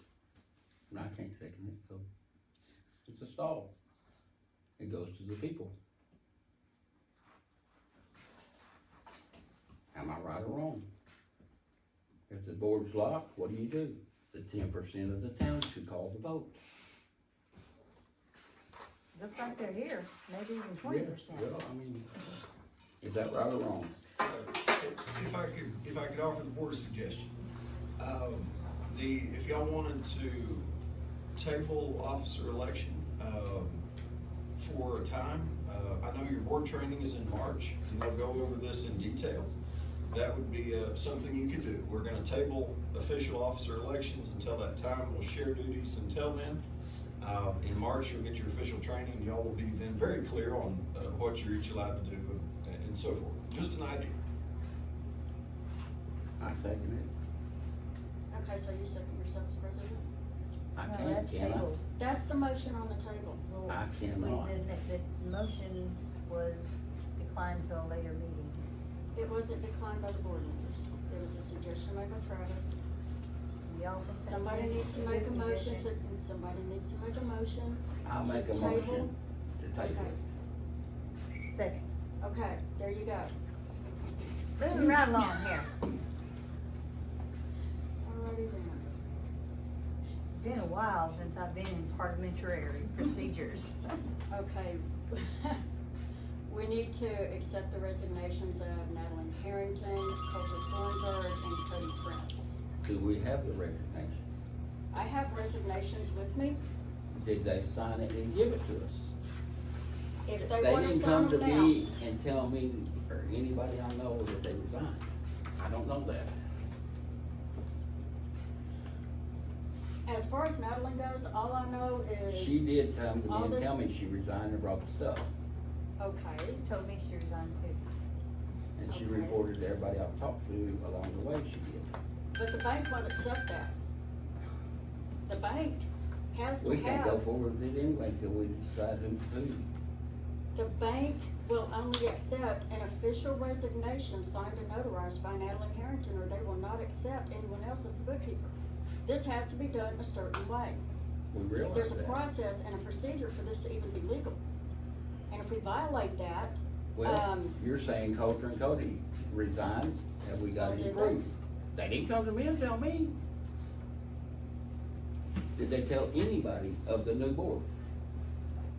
And I can't second it, so it's a stall. It goes to the people. Am I right or wrong? If the board's locked, what do you do? The ten percent of the town should call the vote. Looks like they're here, maybe even twenty percent. Yeah, Well, I mean, is that right or wrong? If I could, if I could offer the board a suggestion, um, the, if y'all wanted to table officer election, um, for a time, uh, I know your board training is in March, and they'll go over this in detail. That would be, uh, something you could do. We're gonna table official officer elections until that time. We'll share duties until then. Uh, in March, you'll get your official training, and y'all will be then very clear on, uh, what you're each allowed to do and, and so forth. Just an idea. I second it. Okay, so you second yourself as president? I No, can't, that's can tabled. I? That's the motion on the table. Well, I we- cannot. The, the motion was declined till a later meeting. It wasn't declined by the board members. It was a suggestion made by Travis. We all can say- Somebody needs to make a motion to, somebody needs to make a motion. I'll to make a table. motion to table it. Second, Okay, there you go. moving right along here, Alrighty then. it's been a while since I've been in parliamentary procedures. Okay. We need to accept the resignations of Natalie Harrington, Colter Thornburg, and Cody Prince. Do we have the resignation? I have resignations with me. Did they sign it and give it to us? If They they wanna didn't sign come to them now. me and tell me, or anybody I know, that they resigned. I don't know that. As far as Natalie goes, all I know She is, did come to all me and tell this- me she resigned and brought the stuff, okay, She told me she resigned too. and she Okay. reported to everybody I've talked to along the way she did. but the bank won't accept that. The bank has to We can't go have, forward with it anyway till we decide who, who. the bank will only accept an official resignation signed and notarized by Natalie Harrington, or they will not accept anyone else as the bookkeeper. This has to be done a certain way. We realize There's a that. process and a procedure for this to even be legal. And if we violate that, Well, um, you're saying Coulter and Cody resigned, have we Oh, got any did they? proof? They didn't come to me and tell me. Did they tell anybody of the new board?